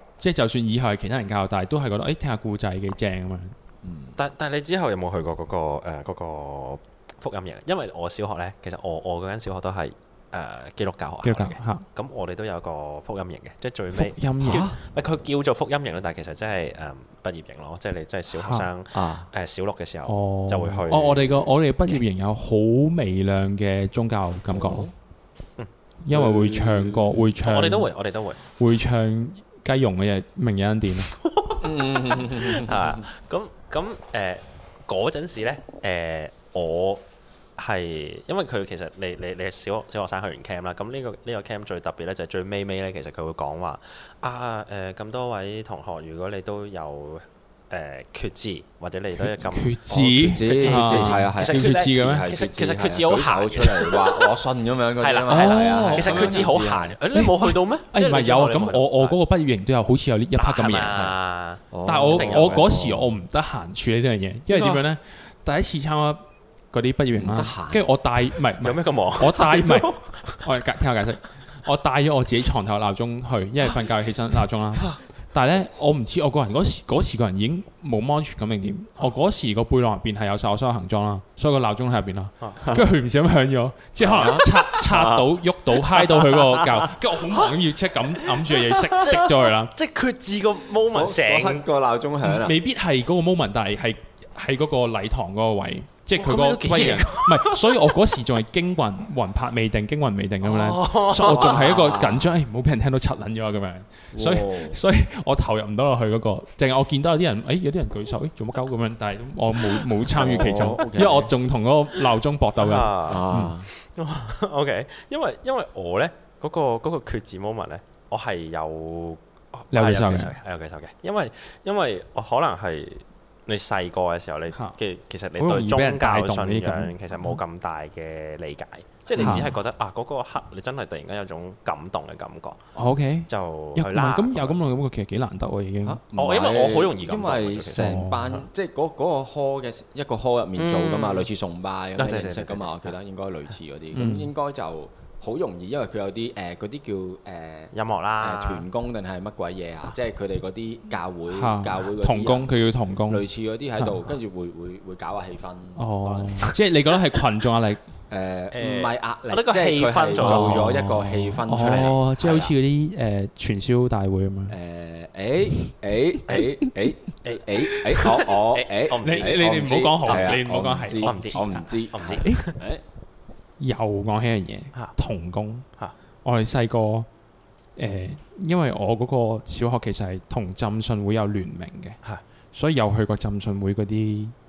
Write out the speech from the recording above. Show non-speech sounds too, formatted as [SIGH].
即係就算以後係其他人教，但係都係覺得誒、聽下故仔幾正咁樣。但但係你之後有冇去過嗰、個誒嗰、個福音營？因為我小學咧，其實我我嗰間小學都係誒、基督教學基校督教嗯嘅，嚇咁我哋都有個福音營嘅，即係最福尾音營喂佢叫做福音營啦，但係其實真係誒畢業營咯，即係你真係小學生誒、呃啊，小六嘅時候。哦，就會去哦，我哋個我哋畢業營有好微量嘅宗教感覺咯，因為會唱歌，會唱，我哋都會，我哋都會，會唱雞蓉嘅嘢，明日恩典咯。係啊咁咁誒嗰陣時咧，誒、我係因為佢其實你你你係小學小學生去完 camp 啦，咁呢、個呢、個 camp 最特別咧就係最尾尾咧，其實佢會講話啊誒咁、多位同學，如果你都有誒決志或者你都有咁決決志志決決志志係啊係其要決實決志志嘅咩？係其實決志其實係決志好舉手閒出嚟話我信咁樣嗰係啲啦哦嘛，係啊係啊，係啊其實咁決志好係啊閒，誒你冇去 [LAUGHS] 到咩？誒唔係有啊，你冇咁去到我我嗰個畢業營都有，好似有呢一 part 咁係嘅嘢。嘛哦但係我一定有嘅我嗰時我唔得閒處理呢樣嘢，因為點樣咧？第一次參加嗰啲畢業營唔得啦閒，跟住我帶唔係唔有係咩 [LAUGHS] 咁忙？我帶唔係，我解聽我解釋，我帶咗我自己床頭鬧鐘去，因為瞓覺起身鬧鐘啦。但係咧，我唔知我個人嗰時嗰時個人已經冇安全感定點，我嗰時個背囊入邊係有晒我所有行裝啦，所以個鬧鐘喺入邊啦，跟住佢唔小心響咗，即係可能插插到喐到嗨到佢個教，跟住我好忙咁要即係咁揞住嘢熄熄咗佢啦。即係決志個 moment 成嗰嗰刻個鬧鐘響啦，嗯未必係嗰個 moment，但係係喺嗰個禮堂嗰個位，即哦係佢哇咁你都個幾威型人，唔係，所以我嗰時仲係驚魂魂魄未定，驚魂未定咁樣咧，哦所以我仲係一個緊張，哎誒唔好俾人聽到柒撚咗啊咁樣，所以哇所以我投入唔到落去嗰個，淨係我見到有啲人，哎誒有啲人舉手，誒做乜鳩咁樣，但係我冇冇參 [LAUGHS] 與其中哦，，OK 因為我仲同嗰個鬧鐘搏鬥㗎，啊啊 O K，因為因為我咧嗰、個嗰、個決志 moment 咧，我係有你有係舉手嘅係有舉手嘅，因為因為我可能係你細個嘅時候，你嚇嘅其實你好容對易俾人宗教帶動呢信啲咁仰其實冇咁大嘅理解，即係你嚇只係覺得啊嗰、個刻你真係突然間有種感動嘅感覺，哦 OK，就又去唔啦係。咁有咁耐咁，其實幾難得喎已經嚇，哦因為我好容易咁因動嘅為其實成班哦即係嗰嗰個科嘅一個科入面做噶嘛，嗯類似崇拜咁啊嘅對對形式噶嘛，我記對得應該類似嗰啲，嗯咁應該就好容易，因為佢有啲誒嗰啲叫誒。音樂誒啦，團工定係乜鬼嘢啊？即係佢哋嗰啲教會嚇教會嗰啲人啊童工佢叫童工，類似嗰啲喺度，跟住會會會搞下氣氛。哦，即係你覺得係群眾壓力？誒唔係壓力，我覺即得個係氣佢氛係做做咗一個氣氛出嚟。哦，即係好似係嗰啲誒傳銷大會咁樣。啦誒誒誒誒誒誒誒我 [LAUGHS] 我誒誒我唔知你你哋唔好講好係啊你唔好講係我唔知我唔知我唔知係誒又講起一樣嘢嚇，童工嚇。我哋細個誒，因為我嗰個小學其實係同浸信會有聯名嘅嚇，所以有去過浸信會嗰啲